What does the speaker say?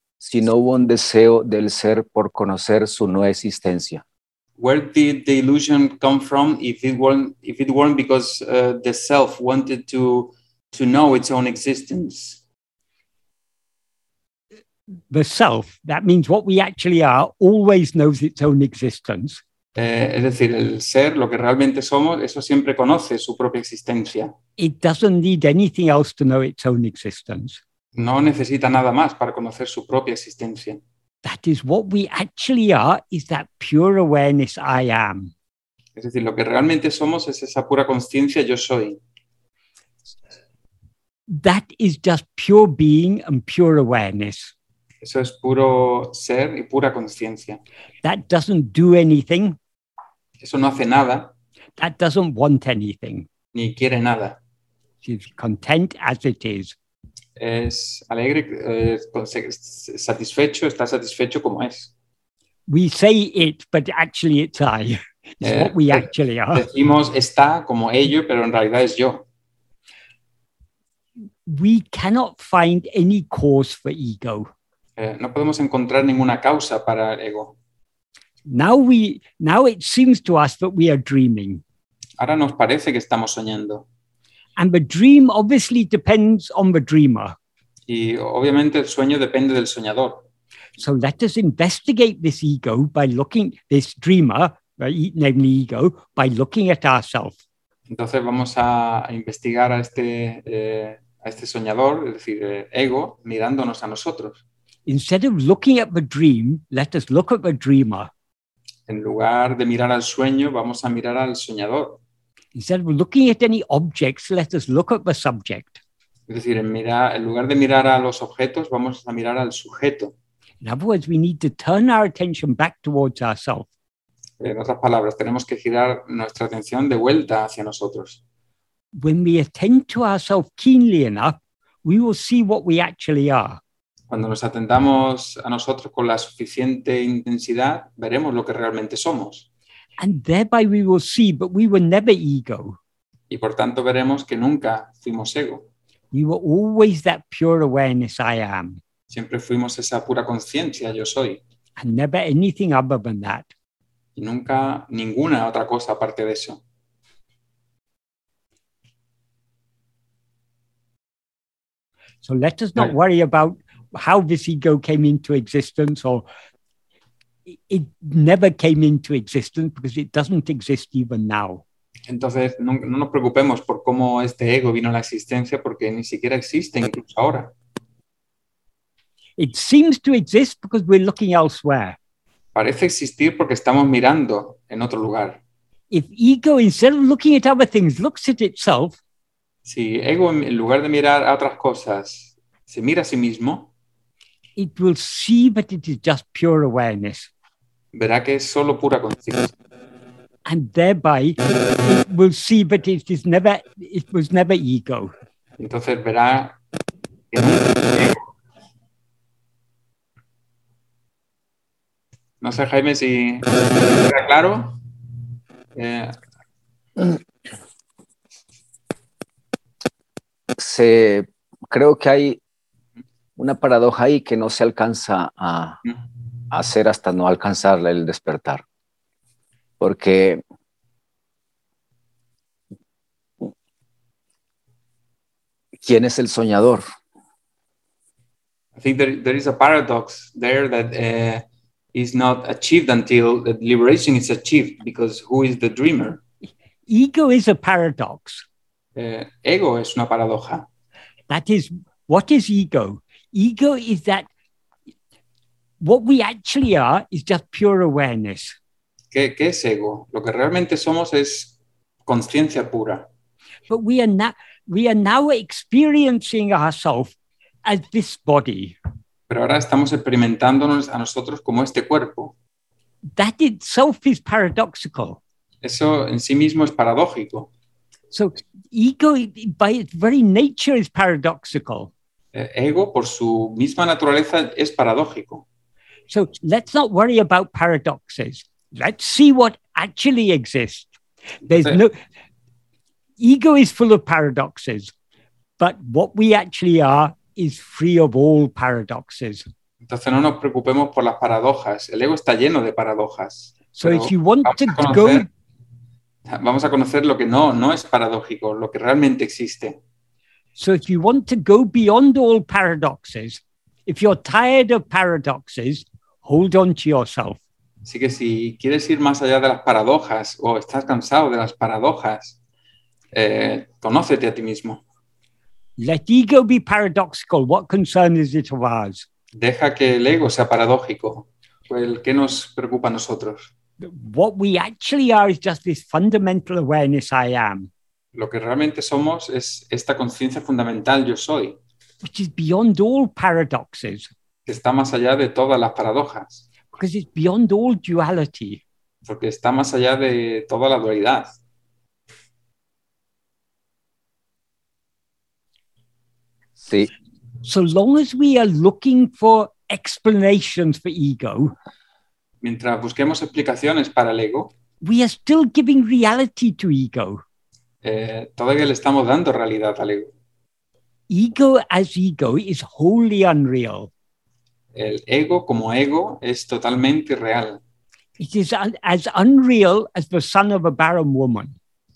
si no hubo un deseo del ser por conocer su no existencia? Where did the illusion come from if it weren't, if it weren't because uh, the self wanted to, to know its own existence? The self, that means what we actually are, always knows its own existence. Eh, es decir, el ser, lo que realmente somos, eso siempre conoce su propia existencia. It doesn't need anything else to know its own existence. No necesita nada más para conocer su propia existencia. That is what we actually are, is that pure awareness I am. Es decir, lo que realmente somos es esa pura conciencia yo soy. That is just pure being and pure awareness. Eso es puro ser y pura conciencia. That doesn't do anything, Eso no hace nada that doesn't want anything. ni quiere nada. It is content as it is. Es alegre, eh, con- se- s- satisfecho, está satisfecho como es. We say it, but actually it's I. It's Yeah. what we actually are. Decimos está como ello, pero en realidad es yo. We cannot find any cause for ego. Eh, no podemos encontrar ninguna causa para el ego. Now we now it seems to us that we are dreaming. Ahora nos parece que estamos soñando. And the dream obviously depends on the dreamer. Y obviamente el sueño depende del soñador. So let us investigate this ego by looking this dreamer, uh, e- namely ego, by looking at ourselves. Entonces vamos a a investigar a este, eh, a este soñador, es decir, eh, ego, mirándonos a nosotros. Instead of looking at the dream, let us look at the dreamer. En lugar de mirar al sueño, vamos a mirar al soñador. Instead of looking at any objects, let us look at the subject. Es decir, en, mira- en lugar de mirar a los objetos, vamos a mirar al sujeto. In other words, we need to turn our attention back towards ourselves. En otras palabras, tenemos que girar nuestra atención de vuelta hacia nosotros. When we attend to ourselves keenly enough, we will see what we actually are. Cuando nos atendamos a nosotros con la suficiente intensidad, veremos lo que realmente somos. And thereby we will see that we were never ego. Y por tanto veremos que nunca fuimos ego. We were always that pure awareness I am, Siempre fuimos esa pura conciencia, yo soy. and never anything other than that. y nunca ninguna otra cosa aparte de eso. So let us not Right. worry about how this ego came into existence or it- it never came into existence because it doesn't exist even now. Entonces, no, no nos preocupemos por cómo este ego vino a la existencia, porque ni siquiera existe incluso ahora. It seems to exist because we're looking elsewhere. Parece existir porque estamos mirando en otro lugar. if ego, instead of looking at other things, looks at itself, Si ego, en lugar de mirar a otras cosas, se mira a sí mismo, it will see that it is just pure awareness. verá que es solo pura conciencia. And thereby, it will see that it is never, it was never ego. Entonces verá que nunca fue ego. No sé, Jaime, si queda claro. Eh, Se, creo que hay una paradoja ahí que no se alcanza a, a hacer hasta no alcanzar el despertar. Porque ¿quién es el soñador? I think there, there is a paradox there that uh, is not achieved until the liberation is achieved, because who is the dreamer? Ego is a paradox. Eh, ego es una paradoja. That is, what is ego? Ego is that what we actually are is just pure awareness. ¿Qué, qué es ego? Lo que realmente somos es conciencia pura. But we are now we are now experiencing ourselves as this body. Pero ahora estamos experimentándonos a nosotros como este cuerpo. That itself is paradoxical. Eso en sí mismo es paradójico. So ego by its very nature is paradoxical. Eh, ego, por su misma naturaleza, es paradójico. So let's not worry about paradoxes. Let's see what actually exists. There's Okay. no ego is full of paradoxes, but what we actually are is free of all paradoxes. Entonces no nos preocupemos por las paradojas. El ego está lleno de paradojas. So Pero if you want vamos to a go conocer, vamos a conocer lo que no, no es paradójico, lo que realmente existe. so if you want to go beyond all paradoxes, if you're tired of paradoxes, hold on to yourself. Así que si quieres ir más allá de las paradojas o estás cansado de las paradojas, eh, conócete a ti mismo. Let ego be paradoxical. What concern is it of ours? Deja que el ego sea paradójico. Pues, ¿Qué nos preocupa a nosotros? What we actually are is just this fundamental awareness I am. Lo que realmente somos es esta conciencia fundamental yo soy, which is beyond all paradoxes que está más allá de todas las paradojas, because it's beyond all duality. porque está más allá de toda la dualidad. Sí, So long as we are looking for explanations for ego, Mientras busquemos explicaciones para el ego, we are still giving reality to ego. eh, todavía le estamos dando realidad al ego. Ego as ego is wholly unreal. El ego como ego es totalmente irreal. It is un- as unreal as the son of a barren woman.